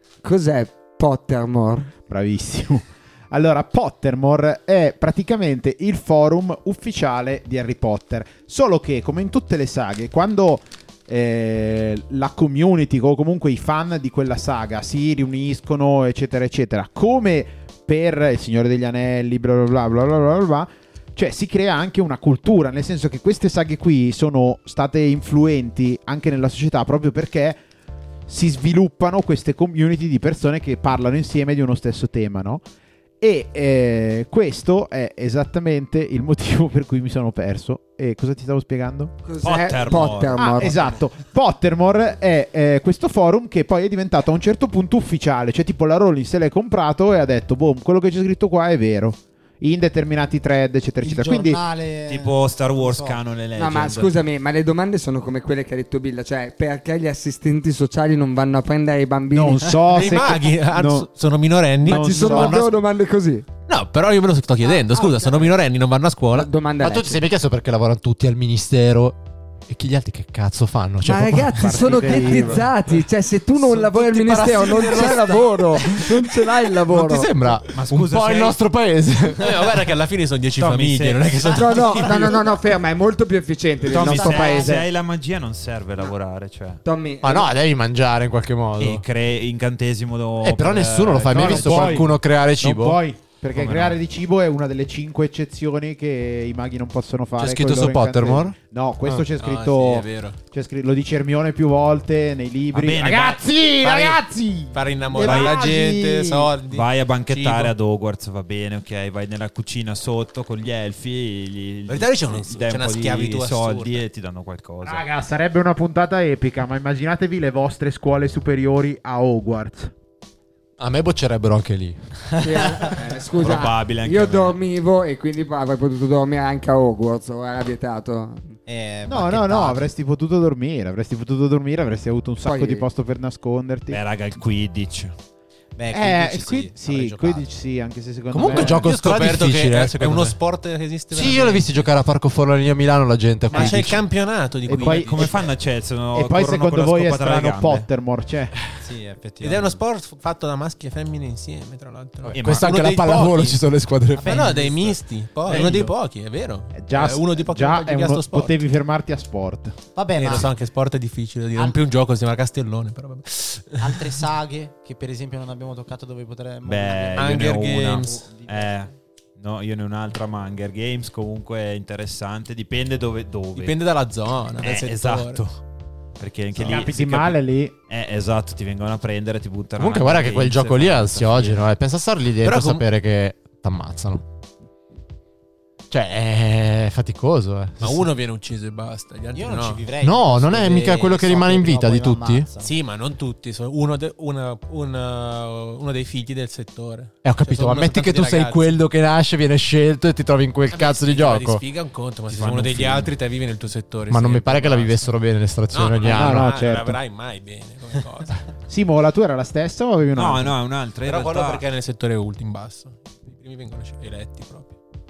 Cos'è Pottermore? Bravissimo. Allora, Pottermore è praticamente il forum ufficiale di Harry Potter. Solo che, come in tutte le saghe, quando eh, la community o comunque i fan di quella saga si riuniscono, eccetera, eccetera, come per Il Signore degli Anelli, bla bla bla bla bla bla, bla cioè si crea anche una cultura, nel senso che queste saghe qui sono state influenti anche nella società proprio perché si sviluppano queste community di persone che parlano insieme di uno stesso tema, no? E eh, questo è esattamente il motivo per cui mi sono perso. E cosa ti stavo spiegando? Cos'è Pottermore. Ah, Pottermore? esatto. Pottermore è eh, questo forum che poi è diventato a un certo punto ufficiale. Cioè, tipo, la Rolling se l'è comprato e ha detto, boh, quello che c'è scritto qua è vero. In determinati thread, eccetera, Il eccetera. Quindi, giornale- Tipo Star Wars non so. Canon e Eh, Legend. No, ma scusami, ma le domande sono come quelle che ha detto Billa, cioè perché gli assistenti sociali non vanno a prendere i bambini? non so I se. maghi ah, no. so- sono minorenni? ma non ci sono so. davvero domande così. No, però io me lo sto chiedendo. Ah, Scusa, ok. sono minorenni, non vanno a scuola. Domanda Ma tu ti sei mica chiesto perché lavorano tutti al ministero? E chi gli altri che cazzo fanno? Cioè, ma proprio- ragazzi, sono Partite IVA. ghettizzati. Cioè, se tu non lavori al ministero, non c'è lavoro. Non ce l'hai il lavoro. non ti sembra Ma scusa, un po' sei- il nostro paese? Eh, ma guarda che alla fine sono 10 Tommy, famiglie, se- non è che sono... No, no, no, no, no, no, ferma, è molto più efficiente del Tommy, nostro se, paese. se hai la magia non serve lavorare, cioè. Tommy, Ma no, devi mangiare in qualche modo. E crei incantesimo. do- Eh, però per- nessuno lo fa. Hai mai no, visto non puoi. qualcuno creare Non cibo? puoi, Perché Come creare no? di cibo è una delle cinque eccezioni che i maghi non possono fare. C'è scritto con i su loro incantesimi. Pottermore? No, questo Ah. c'è Ah, scritto. sì, è vero. c'è scritto- lo dice Hermione più volte nei libri. Va bene, ragazzi, vai. ragazzi! Fare innamorare la Evasi! gente, soldi. Vai a banchettare cibo. ad Hogwarts, va bene, ok. Vai nella cucina sotto con gli elfi. Gli, In realtà lì c'è un- gli c'è dai un una po' di schiavitù soldi assurda. e ti danno qualcosa. Raga, sarebbe una puntata epica, ma immaginatevi le vostre scuole superiori a Hogwarts. A me boccerebbero anche lì. Sì, eh, scusa, Probabile anche a io me. dormivo e quindi avrei potuto dormire anche a Hogwarts, ora era vietato. Eh, No, no, no, avresti potuto dormire, avresti potuto dormire, avresti avuto un sacco Poi- di posto per nasconderti. Beh, raga, il Quidditch. Beh, eh, Quidditch qui- avrei sì, giocato. Quidditch sì, anche se secondo Comunque me... gioco Io ho scoperto difficile, che eh, è- è secondo uno me. sport che esiste Sì, io l'ho visti giocare a Parco Forlanini a Milano la gente. Ma c'è il Quidditch. campionato di E Quidditch. poi- Come fanno a Chelsea? No, E poi corrono con secondo la voi è scopa tra le strano gambe. Pottermore, cioè, c'è? Sì, effettivamente. Ed è uno sport fatto da maschi e femmine insieme, tra l'altro. Eh, ma- Questa anche Uno la dei pallavolo pochi. ci sono le squadre. Ma no, dei misti. Poi, è uno dei Bello. pochi, è vero. Eh, Già, È uno dei pochi già che è gioca uno- sto sport. potevi fermarti a sport. Vabbè, Eh, ma lo so, anche sport è difficile. Dire. Al- Non più un gioco, si chiama Castellone. Però vabbè. altre saghe che per esempio non abbiamo toccato dove potremmo... Beh, Hunger io ne ho Games. Una. Eh, no, io ne ho un'altra, ma Hunger Games comunque è interessante. Dipende dove. dove. Dipende dalla zona, dal Eh, settore. esatto. Perché anche lì. Capiti si capi- male lì. Eh, esatto, ti vengono a prendere, ti buttano. Comunque, alla guarda che quel Games, gioco lì è basta. ansiogeno. Eh. Pensa a star lì dentro Però a com- sapere che t'ammazzano. Cioè, è faticoso. Eh. Ma uno viene ucciso e basta. Gli altri Io non no. ci vivrei. No, non è Perché mica quello che so rimane in prima o vita di poi mi tutti? ammazza. Sì, ma non tutti. Sono uno, de- una- una- uno dei figli del settore. Eh, ho capito, Cioè, sono ma metti una che tu soltanto sei di ragazzi. quello che nasce, viene scelto e ti trovi in quel Vabbè, cazzo sì, di ma gioco. sfiga è un conto, ma Ti se fanno sono uno un degli film. altri, te vivi nel tuo settore. Ma non mi sempre, pare che la basta. vivessero bene le No, stazioni no, ogni no, anno. no, non certo. la avrai mai bene come cosa. Simo, la tua era la stessa o avevi una? No, no, è un'altra. In Però quello realtà, perché è nel settore ultimo, in basso. I primi vengono scel- eletti proprio.